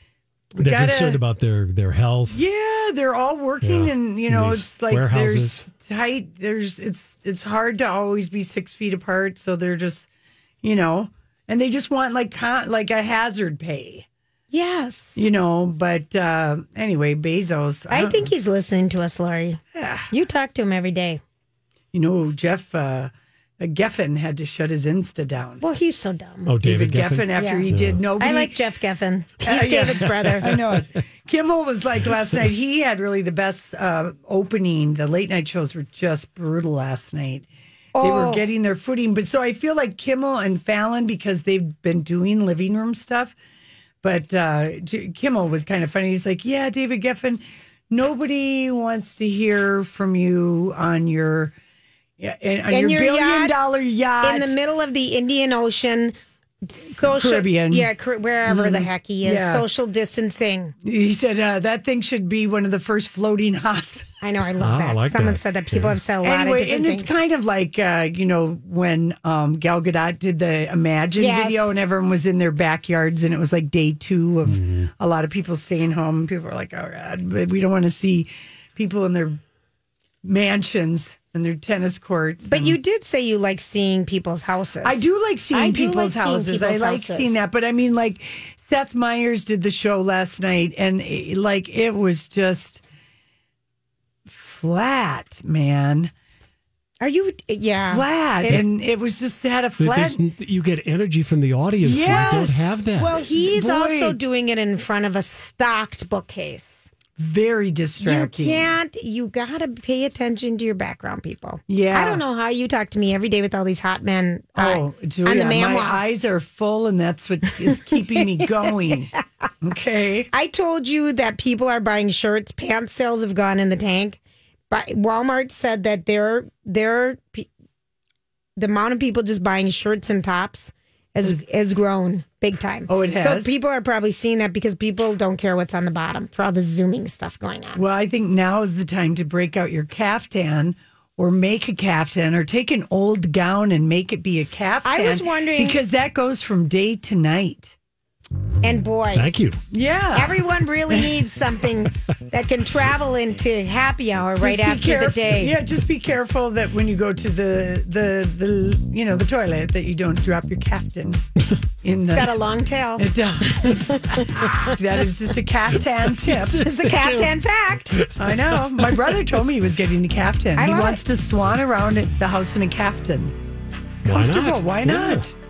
we They're gotta- concerned about their their health. Yeah, they're all working, Yeah. and you In know, these it's like warehouses. there's tight. There's it's it's hard to always be six feet apart, so they're just, you know, and they just want like con- like a hazard pay, Yes. you know. But uh, anyway, Bezos, uh, I don't- think he's listening to us, Lori. You talk to him every day. you know Jeff uh, Geffen had to shut his Insta down. Well, he's so dumb. Oh, David, Geffen. after Yeah. he did no. I like Jeff Geffen. He's Uh, yeah. David's brother. I know it. Kimmel was like last night. He had really the best uh, opening. The late night shows were just brutal last night. They were Oh. getting their footing, but so I feel like Kimmel and Fallon because they've been doing living room stuff. But uh, J- Kimmel was kind of funny. He's like, "Yeah, David Geffen, Nobody wants to hear from you on your yeah, and, on your, billion yacht, dollar yacht in the middle of the Indian Ocean, social Caribbean. yeah, Car- wherever the Mhm. heck he is, Yeah. social distancing. He said uh, that thing should be one of the first floating hospitals. I know, I love Ah, I that. like Someone that. said that people Yeah. have said a lot Anyway, of different and things. it's kind of like uh, you know when um, Gal Gadot did the Imagine Yes. video, and everyone was in their backyards, and it was like day two of a lot of people staying home. People are like, "Oh God, but we don't want to see people in their mansions and their tennis courts." But you did say you like seeing people's houses. I do like seeing I do people's like seeing houses. people's I like houses. seeing that. But I mean, like Seth Meyers did the show last night, and eh, like it was just flat, man. Are you? Yeah, flat, It- and it was just had a flat. There's- You get energy from the audience. Yes. You don't have that. Well, he's Boy. also doing it in front of a stocked bookcase. Very You distracting. can't. You gotta pay attention to your background, people. Yeah. I don't know how you talk to me every day with all these hot men. uh, Oh, Julia, on the man my walk. eyes are full, and that's what is keeping me going. Okay. I told you that people are buying shirts. Pants sales have gone in the tank. But Walmart said that their their pe- the amount of people just buying shirts and tops has has grown big time. Oh, it has? So people are probably seeing that because people don't care what's on the bottom for all the zooming stuff going on. Well, I think now is the time to break out your caftan or make a caftan or take an old gown and make it be a I caftan. was wondering- because that goes from day to night. And boy, Thank you. Yeah. everyone really needs something that can travel into happy hour right Just be after the caref- day. Yeah, just be careful that when you go to the the the you know the toilet that you don't drop your caftan in the It's got a long tail. It does. that is just a caftan tip. It's a captain fact. I know. My brother told me he was getting a caftan. I he love wants to swan around the house in a caftan. Why Comfortable. not? Why not?